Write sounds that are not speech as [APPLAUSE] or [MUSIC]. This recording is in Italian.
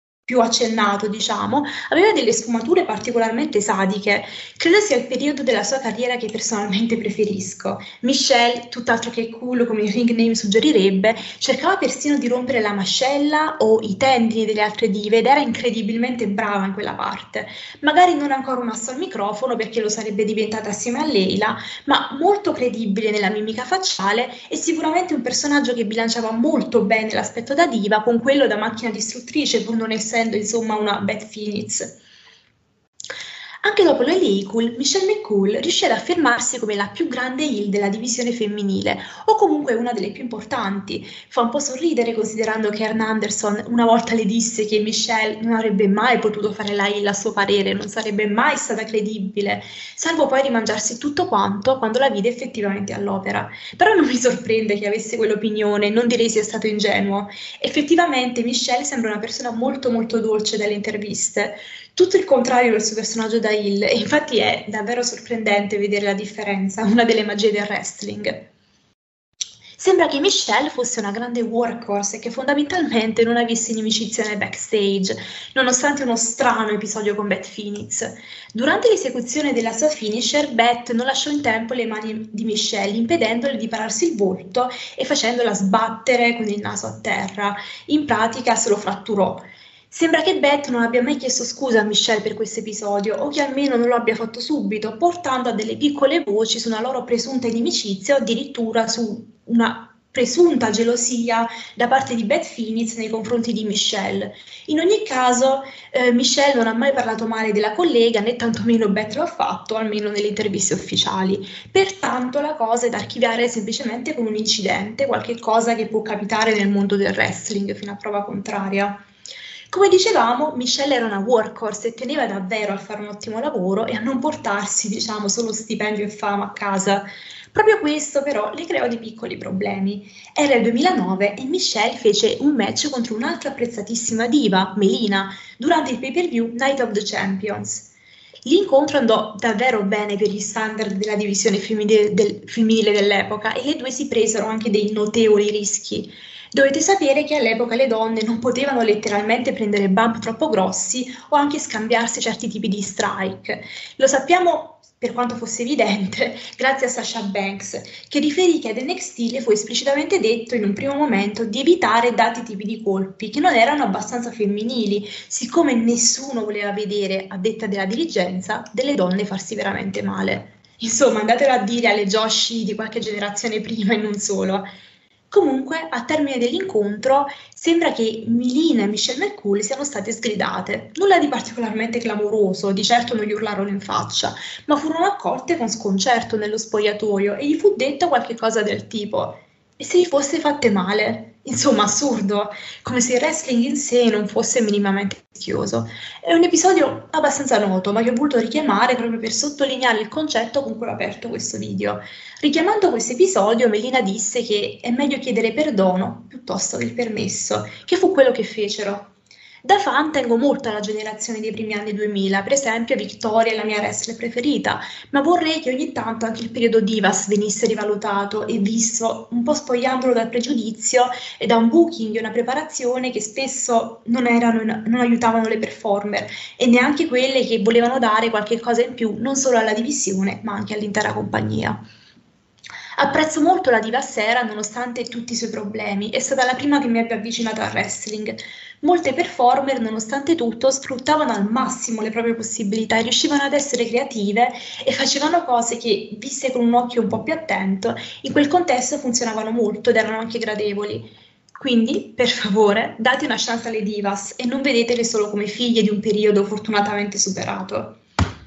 più accennato, diciamo, aveva delle sfumature particolarmente sadiche. Credo sia il periodo della sua carriera che personalmente [LAUGHS] preferisco. Michelle, tutt'altro che cool come il ring name suggerirebbe, cercava persino di rompere la mascella o i tendini delle altre dive ed era incredibilmente brava in quella parte. Magari non ancora un asso al microfono perché lo sarebbe diventata assieme a Leila, ma molto credibile nella mimica facciale e sicuramente un personaggio che bilanciava molto bene l'aspetto da diva con quello da macchina distruttrice pur non essere essendo insomma una Beth Phoenix. Anche dopo le Cool, Michelle McCool riuscì ad affermarsi come la più grande heel della divisione femminile, o comunque una delle più importanti. Fa un po' sorridere considerando che Ern Anderson una volta le disse che Michelle non avrebbe mai potuto fare la heel a suo parere, non sarebbe mai stata credibile, salvo poi rimangiarsi tutto quanto quando la vide effettivamente all'opera. Però non mi sorprende che avesse quell'opinione, non direi sia stato ingenuo. Effettivamente Michelle sembra una persona molto molto dolce dalle interviste tutto il contrario del suo personaggio da E infatti è davvero sorprendente vedere la differenza, [LAUGHS] una delle magie del wrestling. Sembra che Michelle fosse una grande workhorse e che fondamentalmente non avesse inimicizia nel backstage, nonostante uno strano episodio con Beth Phoenix. Durante l'esecuzione della sua finisher, Beth non lasciò in tempo le mani di Michelle, impedendole di pararsi il volto e facendola sbattere con il naso a terra. In pratica se lo fratturò. Sembra che Beth non abbia mai chiesto scusa a Michelle per questo episodio, o che almeno non lo abbia fatto subito, portando a delle piccole voci su una loro presunta inimicizia o addirittura su una presunta gelosia da parte di Beth Phoenix nei confronti di Michelle. In ogni caso, eh, Michelle non ha mai parlato male della collega, né tantomeno Beth lo ha fatto, almeno nelle interviste ufficiali. Pertanto la cosa è da archiviare semplicemente come un incidente, qualche cosa che può capitare nel mondo del wrestling, fino a prova contraria. Come dicevamo, Michelle era una workhorse e teneva davvero a fare un ottimo lavoro e a non portarsi, diciamo, solo stipendio e fama a casa. Proprio questo però le creò dei piccoli problemi. Era il 2009 e Michelle fece un match contro un'altra apprezzatissima diva, Melina, durante il pay-per-view Night of the Champions. L'incontro andò davvero bene per gli standard della divisione femminile, del, femminile dell'epoca e le due si presero anche dei notevoli rischi. Dovete sapere che all'epoca le donne non potevano letteralmente prendere bump troppo grossi o anche scambiarsi certi tipi di strike. Lo sappiamo per quanto fosse evidente, [LAUGHS] grazie a Sasha Banks, che riferì che ad NXT le fu esplicitamente detto in un primo momento di evitare dati tipi di colpi che non erano abbastanza femminili, siccome nessuno voleva vedere, a detta della dirigenza, delle donne farsi veramente male. Insomma, andatelo a dire alle Joshi di qualche generazione prima e non solo. Comunque, a termine dell'incontro, sembra che Milina e Michelle McCool siano state sgridate. Nulla di particolarmente clamoroso, di certo non gli urlarono in faccia, ma furono accolte con sconcerto nello spogliatoio e gli fu detto qualche cosa del tipo e se gli fosse fatte male? Insomma, assurdo, come se il wrestling in sé non fosse minimamente rischioso. È un episodio abbastanza noto, ma che ho voluto richiamare proprio per sottolineare il concetto con cui ho aperto questo video. Richiamando questo episodio, Melina disse che è meglio chiedere perdono piuttosto che il permesso, che fu quello che fecero. Da fan tengo molto alla generazione dei primi anni 2000, per esempio Victoria è la mia wrestler preferita, ma vorrei che ogni tanto anche il periodo Divas venisse rivalutato e visto un po' spogliandolo dal pregiudizio e da un booking e una preparazione che spesso non, erano, non aiutavano le performer e neanche quelle che volevano dare qualche cosa in più non solo alla divisione ma anche all'intera compagnia. Apprezzo molto la diva Sera nonostante tutti i suoi problemi, è stata la prima che mi abbia avvicinato al wrestling. Molte performer, nonostante tutto, sfruttavano al massimo le proprie possibilità e riuscivano ad essere creative e facevano cose che, viste con un occhio un po' più attento, in quel contesto funzionavano molto ed erano anche gradevoli. Quindi, per favore, date una chance alle divas e non vedetele solo come figlie di un periodo fortunatamente superato.